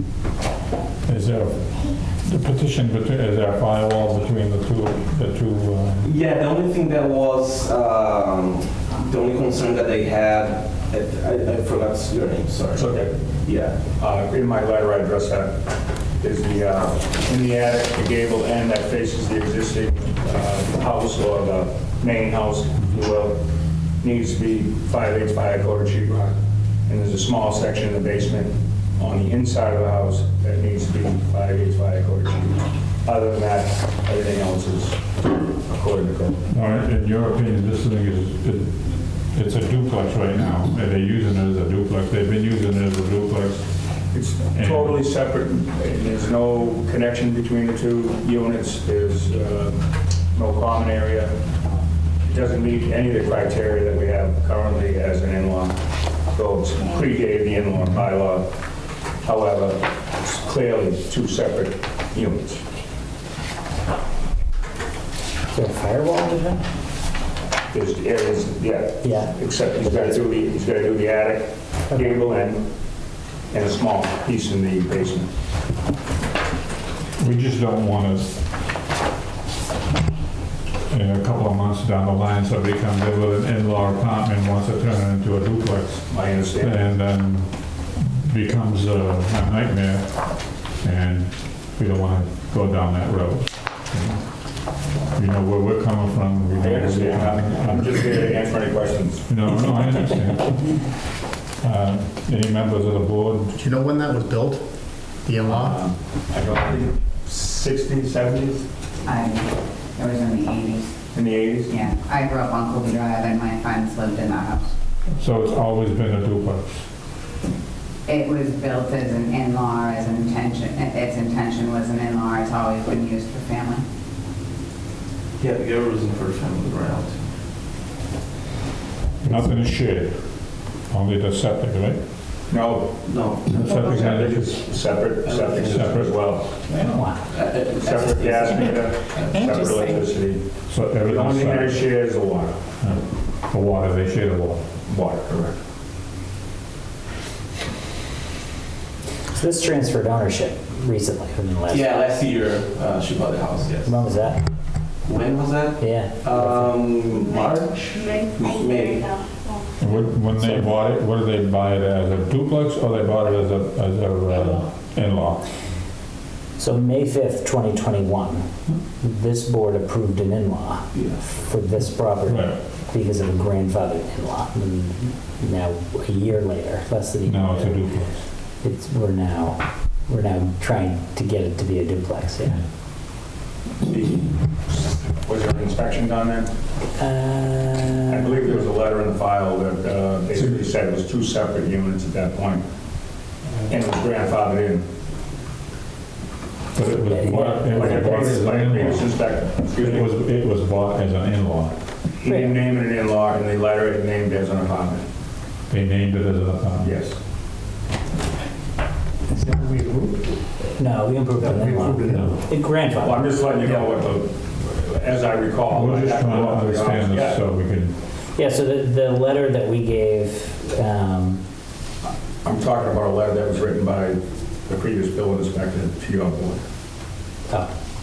Is there, the petition, between- is there a firewall between the two, the two, um, Yeah, the only thing that was, um, the only concern that they had, I, I forgot your name, sorry. It's okay. Yeah. Uh, In my letter, I addressed that, is the, uh, in the attic, the gable end that faces the existing uh, house or the main house, if you will, needs to be five eighths by a quarter sheet rock. And there's a small section in the basement on the inside of the house that needs to be five eighths by a quarter sheet rock. Other than that, everything else is according to code. all right, in your opinion, this thing is, it- it's a duplex right now, and they're using it as a duplex, they've been using it as a duplex. It's totally separate, and there's no connection between the two units, there's uh, no common area. It doesn't meet any of the criteria that we have currently as an in-law, though it's predated the in-law bylaw. However, it's clearly two separate units. Is there a firewall in there? There's areas, yeah, Yeah. except he's got to do the, he's got to do the attic, gable end, and a small piece in the basement. We just don't want us, in a couple of months down the line, somebody comes in with an in-law apartment, wants to turn it into a duplex, I understand. and then becomes a a nightmare, and we don't want to go down that road. You know where we're coming from. we know I where we're understand, I'm- I'm coming just here to answer any questions. from. No, no, I understand. Uh, Any members of the board? Do you know when that was built? The in-law? Um, I don't think, 60s, 70s, I, it was in the eighties, in the 80s? yeah. I grew up on Colby Drive and my friends lived in that house. So it's always been a duplex. It was built as an in-law, as an intention, its intention was an in-law, it's always been used for family. Yeah, the girl was in first family round. Nothing is shared, only the septic, right? No, No. The septic septic tank is is separate, septic system as well. Uh, Separate gas meter, separate Interesting. electricity. So The everything's only thing they separate. share is the water. The water, they share the water. Water, correct. So this transferred ownership recently, within the last, Yeah, last year uh, she bought the house. Yes. when was that? When was that? Yeah. Um, March. May. And When when they bought it, what did they buy it as, a duplex, or they bought it as a, as a uh, in-law? So May 5th, 2021, this board approved an in-law Yeah. for this property Right, because of a grandfathered in-law. And Now, a year later, less than a year. now it's a later, duplex. It's, we're now, we're now trying to get it to be a duplex, yeah. Was there an inspection done then? I Uh, believe there was a letter in the file that uh, basically said it was two separate units at that point, and it was grandfathered in. But it was bought, it Like a was bought previous- as like a an previous in-law. inspector, excuse It me. was, it was bought as an in-law. He didn't name it an in-law, and the letter it named as an apartment. They named it as an apartment. Yes. We approved No, we improved an in-law. it. No. It Well, grandfathered, I'm just letting you know what the, as I recall. We're just trying to understand Yeah. this so we can, yeah, so the, the letter that we gave, um, I'm talking about a letter that was written by the previous building inspector to your board. Oh.